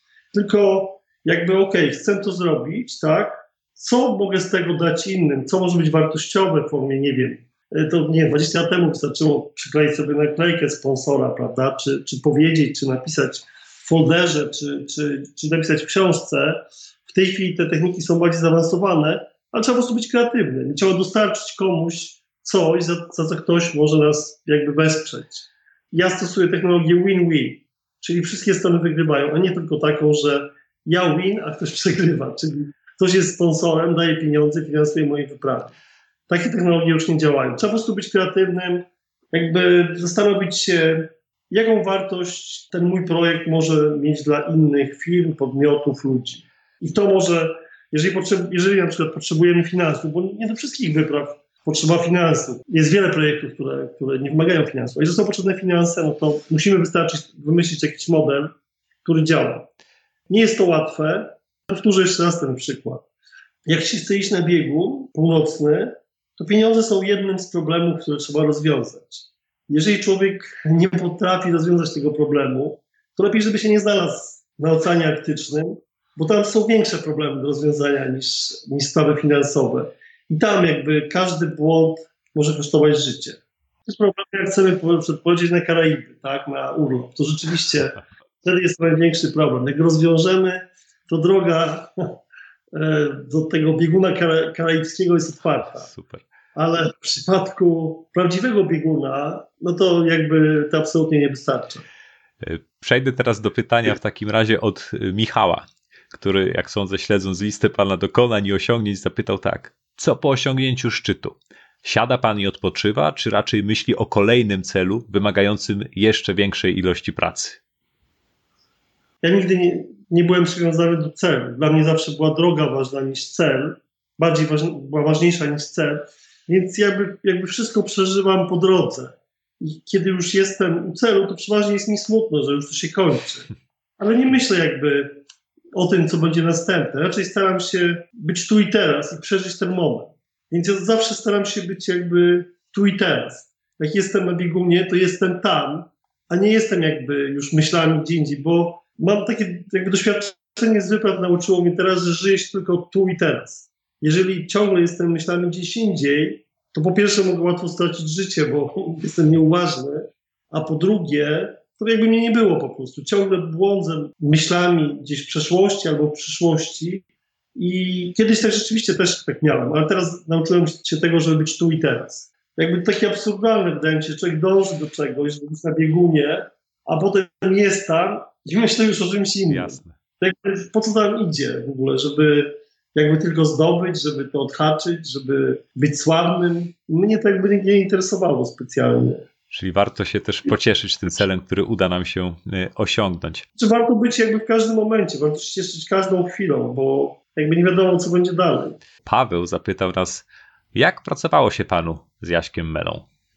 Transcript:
tylko jakby okej, chcę to zrobić, tak? Co mogę z tego dać innym? Co może być wartościowe w formie, nie wiem, y, to nie 20 lat temu wystarczyło przykleić sobie naklejkę sponsora, prawda? Czy, czy powiedzieć, czy napisać folderze, czy, czy, czy napisać w książce. W tej chwili te techniki są bardziej zaawansowane, ale trzeba po prostu być kreatywnym. Trzeba dostarczyć komuś coś, za, za co ktoś może nas jakby wesprzeć. Ja stosuję technologię win-win, czyli wszystkie strony wygrywają, a nie tylko taką, że ja win, a ktoś przegrywa, czyli ktoś jest sponsorem, daje pieniądze, finansuje moje wyprawy. Takie technologie już nie działają. Trzeba po prostu być kreatywnym, jakby zastanowić się, jaką wartość ten mój projekt może mieć dla innych firm, podmiotów, ludzi. I to może, jeżeli, potrzeb, jeżeli na przykład potrzebujemy finansów, bo nie do wszystkich wypraw potrzeba finansów. Jest wiele projektów, które, które nie wymagają finansów. Jeżeli są potrzebne finanse, no to musimy wystarczyć, wymyślić jakiś model, który działa. Nie jest to łatwe. Powtórzę jeszcze raz ten przykład. Jak się chce iść na biegun północny, to pieniądze są jednym z problemów, które trzeba rozwiązać. Jeżeli człowiek nie potrafi rozwiązać tego problemu, to lepiej, żeby się nie znalazł na Oceanie Arktycznym, bo tam są większe problemy do rozwiązania niż, niż sprawy finansowe. I tam jakby każdy błąd może kosztować życie. Jest problem, jak chcemy polecieć na Karaiby, tak, na urlop. To rzeczywiście wtedy jest największy problem. Jak rozwiążemy, to droga e, do tego bieguna karaibskiego jest otwarta. Super ale w przypadku prawdziwego bieguna, no to jakby to absolutnie nie wystarcza. E, przejdę teraz do pytania w takim razie od e, Michała, który, jak sądzę, śledząc listę pana dokonań i osiągnięć, zapytał tak: Co po osiągnięciu szczytu? Siada pan i odpoczywa, czy raczej myśli o kolejnym celu wymagającym jeszcze większej ilości pracy? Ja nigdy nie, nie byłem przywiązany do celu. Dla mnie zawsze była droga ważna niż cel, bardziej była ważniejsza niż cel. Więc jakby, jakby wszystko przeżywam po drodze. I kiedy już jestem u celu, to przeważnie jest mi smutno, że już to się kończy. Ale nie myślę jakby o tym, co będzie następne. Raczej staram się być tu i teraz i przeżyć ten moment. Więc ja zawsze staram się być jakby tu i teraz. Jak jestem na biegunie, to jestem tam, a nie jestem jakby już myślami gdzie indziej, bo mam takie jakby doświadczenie z wypraw nauczyło mnie teraz, że żyję się tylko tu i teraz. Jeżeli ciągle jestem myślami gdzieś indziej, to po pierwsze mogę łatwo stracić życie, bo jestem nieuważny, a po drugie, to jakby mnie nie było po prostu. Ciągle błądzę myślami gdzieś w przeszłości albo w przyszłości i kiedyś tak rzeczywiście też tak miałem, ale teraz nauczyłem się tego, żeby być tu i teraz. Jakby takie absurdalne wydaje mi się, że człowiek dąży do czegoś, żeby być na biegunie, a potem jest tam i myślę już o czymś innym. Jasne. Tak, po co tam idzie w ogóle, żeby jakby tylko zdobyć, żeby to odhaczyć, żeby być sławnym. Mnie to jakby nie interesowało specjalnie. Czyli warto się też pocieszyć tym celem, który uda nam się y, osiągnąć. Czy warto być jakby w każdym momencie, warto się cieszyć każdą chwilą, bo jakby nie wiadomo, co będzie dalej. Paweł zapytał nas, jak pracowało się panu z Jaśkiem Melą?